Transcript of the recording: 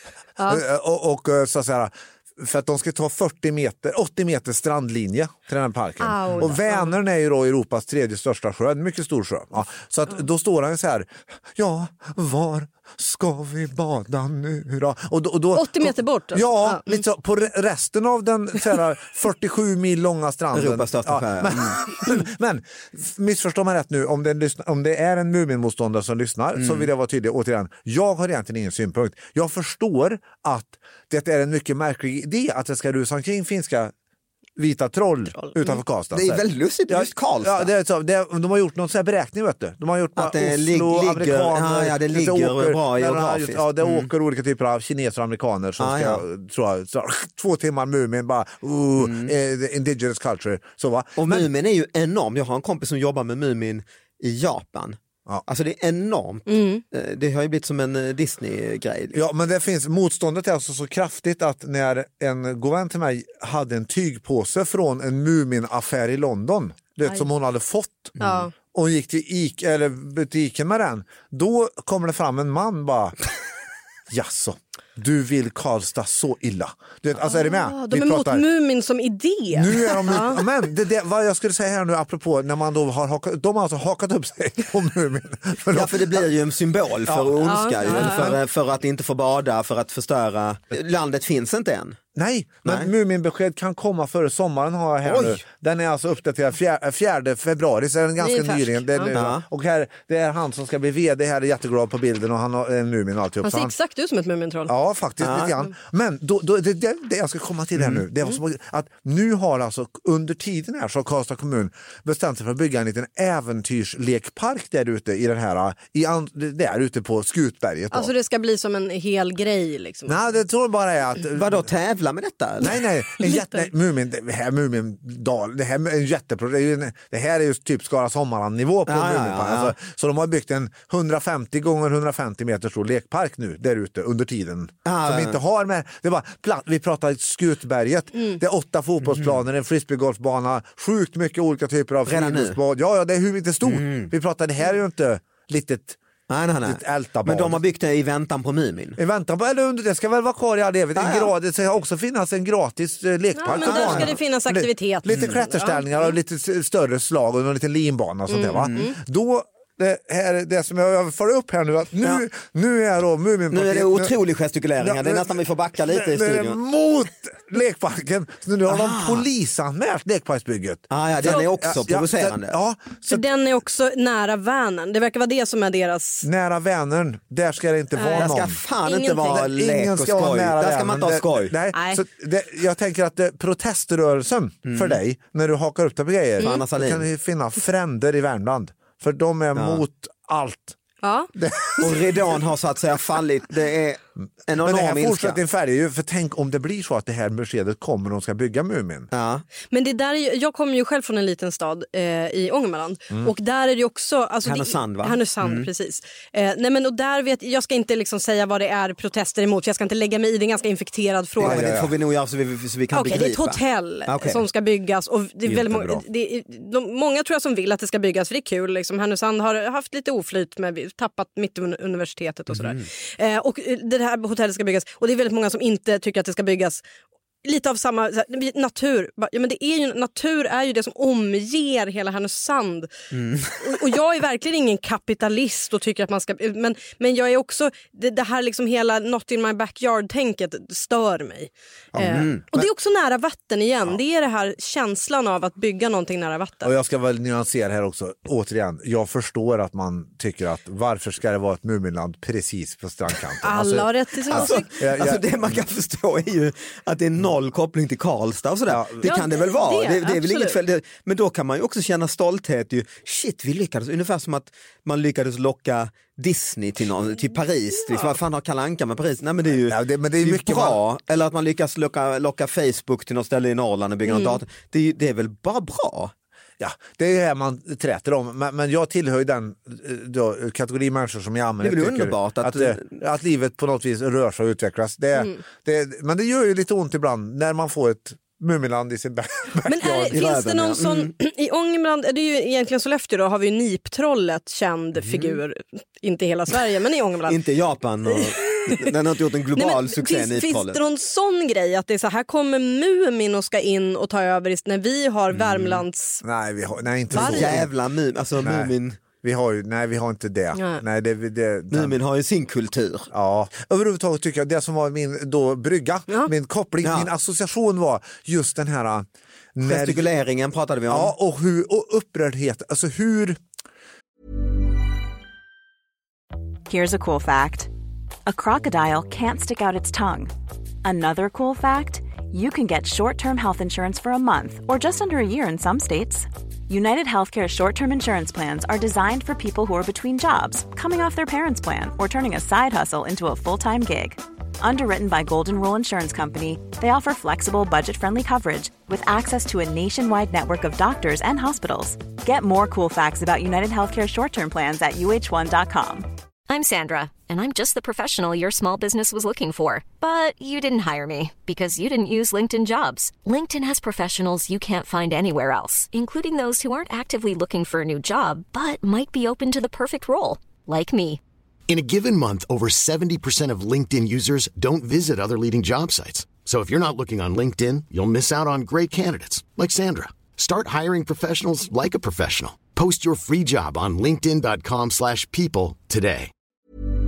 eh, och, och eh, sa så här för att de ska ta 40 meter, 80 meter strandlinje till den här parken. Au då. Och Vänern är ju då Europas tredje största sjö, en mycket stor sjö. Ja, så Mm. att då står han ju så här, ja var ska vi bada nu då? Och då, och då 80 meter bort, alltså. Ja, Ja, Mm. lite så, på re- resten av den så här, 47 mil långa stranden. Europas största Ja, sjö, ja. Mm. men- men, men missförstå mig rätt nu, om det, är en lyssna- om det är en Muminmotståndare som lyssnar så Mm. vill jag vara tydlig återigen. Jag har egentligen ingen synpunkt. Jag förstår att det är en mycket märklig idé att det ska rusa omkring finska vita troll, utanför Karlstad. Mm. Det är väldigt lustigt, just Karlstad. Ja, det är så, det, är- de har gjort någon sån här beräkning vet du. De har gjort Att bara det lig- Oslo, ligger- amerikaner. ja, ja, det ligger bra nej, nej, geografiskt. Ja, det åker olika typer av kineser och amerikaner som Ja, ska, ja. Tror jag, så, två timmar Mumin bara, ooh, eh, the indigenous culture. Så, va? Mm. Och Men- Mumin är ju enorm. Jag har en kompis som jobbar med Mumin i Japan. Ja. Alltså det är enormt. Mm. Eh, Det har ju blivit som en eh, Disney-grej. Ja, men det finns, motståndet är alltså så kraftigt att när en god vän till mig hade en tygpåse från en Mumin-affär i London, du vet, som hon hade fått, Ja. och hon gick till Ica, eller butiken med den, då kommer det fram en man bara, jaså, du vill Karlstad så illa? Du vet, alltså är du med? Ah, Vi de är mot pratar- Mumin som idé. nu är de mot, men det, det, vad jag skulle säga här nu apropå när man då har hakat, de har alltså hakat upp sig på Mumin. För de- Ja, för det blir ju en symbol för ondska, ju, Ja, ja, För, eh, för att inte få bada, för att förstöra. Landet finns inte än. Nej, Nej. men Muminbesked kan komma före sommaren har jag här Oj. nu. Den är alltså uppdaterad fjär- 4 februari, så är den Det ganska är färsk. nyligen. Det är, nu, Ja. va? Och här, det är han som ska bli vd här, är jätteglad på bilden och han har en Mumin och alltihop. Han så ser exakt ut som ett Mumintroll. Ja, faktiskt lite grann. Men då, då, det, det, det jag ska komma till Mm. här nu, det var som, att nu har alltså under tiden här så har Karlstad kommun bestämt sig för att bygga en liten äventyrslekpark där ute i den här, i, an- där ute på Skutberget. Då. Alltså det ska bli som en hel grej. Liksom. Nej, det tror jag bara är att Vadå, tävla med detta? Eller? Nej, nej, en jätte, nej, Mumin, det här Mumindal, det här är en jättepro, det, är ju en, det här är ju typ Skara Sommarland-nivå på Ja, ja, Muminpark. ja, ja. Alltså, så de har byggt en 150 gånger 150 meter stor lekpark nu där ute under tiden. Ja, som ja, ja. inte har med, det är bara platt, vi pratar Skutberget, Mm. det är åtta fotbollsplaner, en frisbeegolfbana, sjukt mycket olika typer av Redan nu? Mm. friluftsbad. Ja, ja, det är hur inte stort. Vi pratar, det här är ju inte litet Nej, nej, Ett ältabad. Men de har byggt det i väntan på Mumin. i väntan på, eller under, det ska väl vara kvar i all evighet. Ja, En ja. grad, det ska också finnas en gratis eh, lekpark. Ja, men för där barnen. ska det finnas Li- aktivitet. Lite Mm. klätterställningar och lite s- större slag och en liten linbana och sånt där. Va? Mm. Då, det, här, är det som jag- jag för upp här nu, att nu, Ja. nu är då Nu Muminpartiet... är det otrolig gestikulering, Ja, här. det är nu- nästan vi får backa lite nu- i nu är det studion. Mot lekparken. Så nu har de polisanmält lekparksbygget. Ah, ja, den är också ja, provocerande. Ja, så För den är också nära Vänern. Det verkar vara det som är deras... nära Vänern, där ska det inte vara Där någon. Ah. ska fan inte Ingenting. vara Där lek och vara skoj. Där ska den, man inte men ha det- skoj. Nej. Nej. Så det, jag tänker att det, proteströrelsen för dig, när du hakar upp dig på grejer, Anna då Sahlin. kan du finna fränder i Värmland. För de är mot allt. Ja. Och ridån har så att säga fallit. Det är en Men det här enorm ilska. fortsättningen färgar ju, för tänk om det blir så att det här beskedet kommer när de ska bygga Mumin. Ja. Men det där är ju, jag kommer ju själv från en liten stad eh, i Ångermanland och där är det ju också... Alltså, Mm. Härnösand, det, va? Mm. Härnösand, precis. Eh, nej, men, och där vet, jag ska inte liksom säga vad det är protester emot, för jag ska inte lägga mig i, det är en ganska infekterad fråga. Ja, men det får vi nog göra så vi, så vi kan Okej, det är ett begripa. Ah, hotell Okej. som ska byggas. Och det är väldigt många, Jättebra. det är, de, många tror jag som vill att det ska byggas för det är kul. Liksom. Härnösand har haft lite oflyt med vi har tappat Mittuniversitetet och sådär. Mm. Eh, och eh, det här hotellet ska byggas och det är väldigt många som inte tycker att det ska byggas. Lite av samma, så här, natur. Bara, Ja, men det är ju, natur är ju det som omger hela Härnösand. Och, och jag är verkligen ingen kapitalist och tycker att man ska... Men, men jag är också... Det, det här liksom hela not in my backyard-tänket stör mig. Eh, och det är också nära vatten igen. Det är det här känslan av att bygga någonting nära vatten. Och jag ska väl nyansera här också, återigen, jag förstår att man tycker att varför ska det vara ett Muminland precis på strandkanten? Alla har rätt till sin Alltså, åsikt. Ja, ja. alltså det man kan förstå är ju att det är noll koppling till Karlstad och sådär. Det Ja, kan det det- väl vara, det, det, det är väl inget absolut. fel. Det- Men då kan man ju också känna stolthet. Ju. Shit, vi lyckades. Ungefär som att man lyckades locka Disney till, någon, till Paris. Liksom, vad fan har Kalle Anka med Paris? Nej men det är ju Ja, det- men det är ju mycket bra. Eller att man lyckas locka, locka Facebook till något ställe i Norrland och bygga Mm. någon dator. Det är, ju- det är väl bara bra? Ja, det är det här man träter om. Men, men jag tillhör ju den eh, då, kategori människor som i Det allmänhet är väl tycker underbart att- Mm. att, eh, att livet på något vis rör sig och utvecklas. Det, det, men det gör ju lite ont ibland när man får ett Mumiland i Mm. sin back- Men är, backyard. det- finns det någon sån... I Ångermanland, det är ju egentligen Sollefteå, då har vi ju niptrollet, känd figur. Inte i hela Sverige, men i Ångermanland. Inte Japan och den har inte gjort en Nej, men global succé finns, finns Niptrollet. det någon sån grej att det är så här kommer Mumin och ska in och ta över ist- när vi har Mm. Värmlands... Nej, vi har, nej, inte Så så. Jävla mum, alltså Nej. Mumin, Vi har ju, nej, vi har inte det. Nej. Nej, det, det den- Mumin har ju sin kultur. Ja, överhuvudtaget tycker jag det som var min då brygga, min koppling, Ja. min association var just den här när, Gestikuleringen pratade vi om. ja, och, hur, och upprördhet, alltså hur Here's a cool fact a crocodile can't stick out its tongue. Another cool fact you can get short term health insurance for a month or just under a year in some states. United Healthcare short term insurance plans are designed for people who are between jobs, coming off their parents' plan, or turning a side hustle into a full time gig. Underwritten by Golden Rule Insurance Company, they offer flexible, budget friendly coverage with access to a nationwide network of doctors and hospitals. Get more cool facts about United Healthcare short term plans at uh1.com. I'm Sandra, and I'm just the professional your small business was looking for. But you didn't hire me because you didn't use LinkedIn jobs. LinkedIn has professionals you can't find anywhere else, including those who aren't actively looking for a new job but might be open to the perfect role, like me. In a given month, over 70% of LinkedIn users don't visit other leading job sites. So if you're not looking on LinkedIn, you'll miss out on great candidates like Sandra. Start hiring professionals like a professional. Post your free job on linkedin.com/people slash people today.